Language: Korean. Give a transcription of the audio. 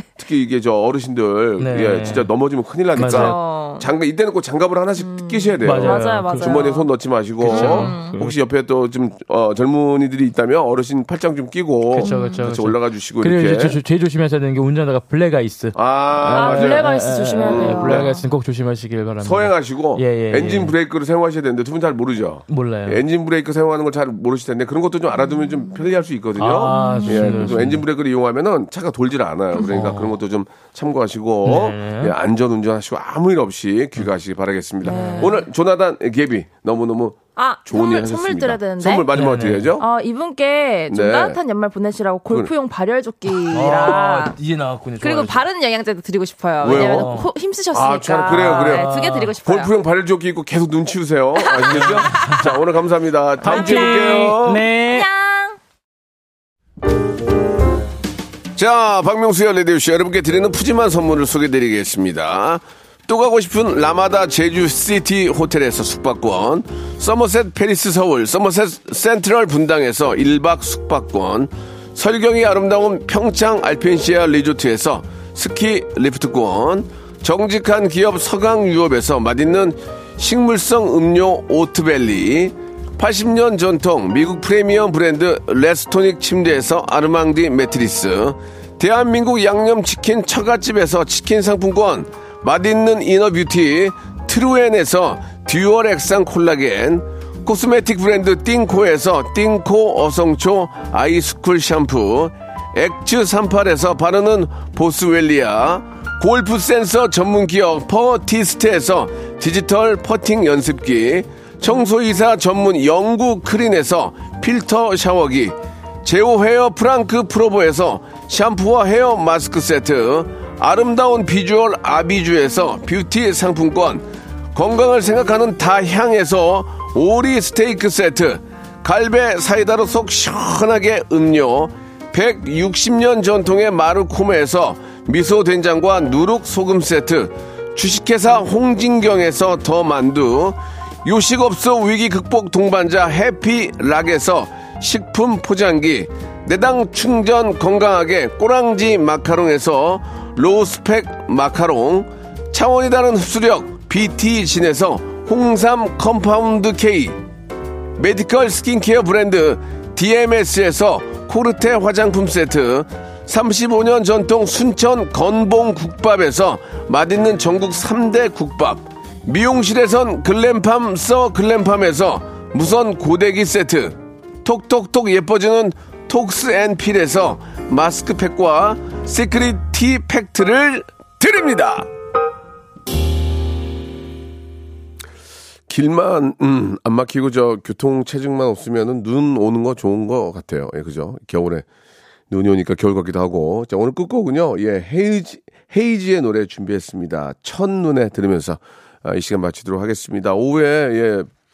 특히 이게 저 어르신들 네. 예, 진짜 넘어지면 큰일 나니까 맞아요. 장갑 이때는 꼭 장갑을 하나씩 끼셔야 돼요. 맞아요. 맞아요. 주머니에 손 넣지 마시고 혹시 옆에 또좀 어, 젊은이들이 있다면 어르신 팔짱 좀 끼고 그쵸, 그쵸, 같이 그쵸. 올라가 주시고 그리고 이렇게 이제 저- 저- 제일 조심하셔야 되는 게 운전하다가 블랙아이스. 아, 아, 맞아요. 블랙아이스 조심해야 돼요. 네, 블랙아이스는 꼭 조심하시길 바랍니다. 서행하시고 예, 예, 엔진 예. 브레이크를 사용하셔야 되는데 두 분 잘 모르죠. 몰라요. 엔진 브레이크 사용하는 걸 잘 모르실 텐데 그런 것도 좀 알아두면 좀 편리할 수 있거든요. 아, 예, 좋습니다, 좋습니다. 엔진 브레이크를 이용하면은 차가 돌질 않아요. 그러니까 그런 것도 좀 참고하시고 네. 예, 안전 운전하시고 아무 일 없이 귀가하시기 바라겠습니다. 오늘 조나단 갭이 너무 너무 아, 좋은 일 선물, 하셨습니다. 선물 드려야 되는데. 선물 마지막으로 네네. 드려야죠. 어, 이분께 좀 네. 따뜻한 연말 보내시라고 골프용 발열조끼랑 아, 이제 나왔군요. 그리고 좋아요. 바른 영양제도 드리고 싶어요. 왜요? 왜냐면 호- 힘쓰셨으니까. 아, 참, 그래요, 그래요. 두개 드리고 싶어요. 골프용 발열조끼 입고 계속 눈 치우세요. 아시겠죠? 자, 오늘 감사합니다. 다음 주에! 볼게요. 네. 안녕. 자, 박명수의 레디오씨 여러분께 드리는 푸짐한 선물을 소개드리겠습니다. 또 가고 싶은 라마다 제주시티 호텔에서 숙박권, 서머셋 페리스 서울, 서머셋 센트럴 분당에서 1박 숙박권, 설경이 아름다운 평창 알펜시아 리조트에서 스키 리프트권, 정직한 기업 서강유업에서 맛있는 식물성 음료 오트벨리, 80년 전통 미국 프리미엄 브랜드 레스토닉 침대에서 아르망디 매트리스 대한민국 양념치킨 처갓집에서 치킨 상품권 맛있는 이너뷰티 트루엔에서 듀얼 액상 콜라겐 코스메틱 브랜드 띵코에서 띵코 어성초 아이스쿨 샴푸 엑츠 38에서 바르는 보스웰리아 골프 센서 전문 기업 퍼티스트에서 디지털 퍼팅 연습기 청소이사 전문 영구 크린에서 필터 샤워기 제오 헤어 프랑크 프로보에서 샴푸와 헤어 마스크 세트 아름다운 비주얼 아비주에서 뷰티 상품권 건강을 생각하는 다향에서 오리 스테이크 세트 갈배 사이다로 속 시원하게 음료 160년 전통의 마르코메에서 미소 된장과 누룩 소금 세트 주식회사 홍진경에서 더 만두 요식업소 위기 극복 동반자 해피락에서 식품 포장기 내당 충전 건강하게 꼬랑지 마카롱에서 로스펙 마카롱 차원이 다른 흡수력 BT진에서 홍삼 컴파운드 K 메디컬 스킨케어 브랜드 DMS에서 코르테 화장품 세트 35년 전통 순천 건봉 국밥에서 맛있는 전국 3대 국밥 미용실에선 글램팜 써 글램팜에서 무선 고데기 세트 톡톡톡 예뻐지는 톡스앤필에서 마스크팩과 시크릿 티 팩트를 드립니다. 길만 음, 안 막히고 저 교통 체증만 없으면은 눈 오는 거 좋은 거 같아요. 예, 그죠? 겨울에 눈이 오니까 겨울 같기도 하고. 자, 오늘 끝곡은요. 예, 헤이지 헤이지의 노래 준비했습니다. 첫눈에 들으면서 아, 이 시간 마치도록 하겠습니다. 오후에 예,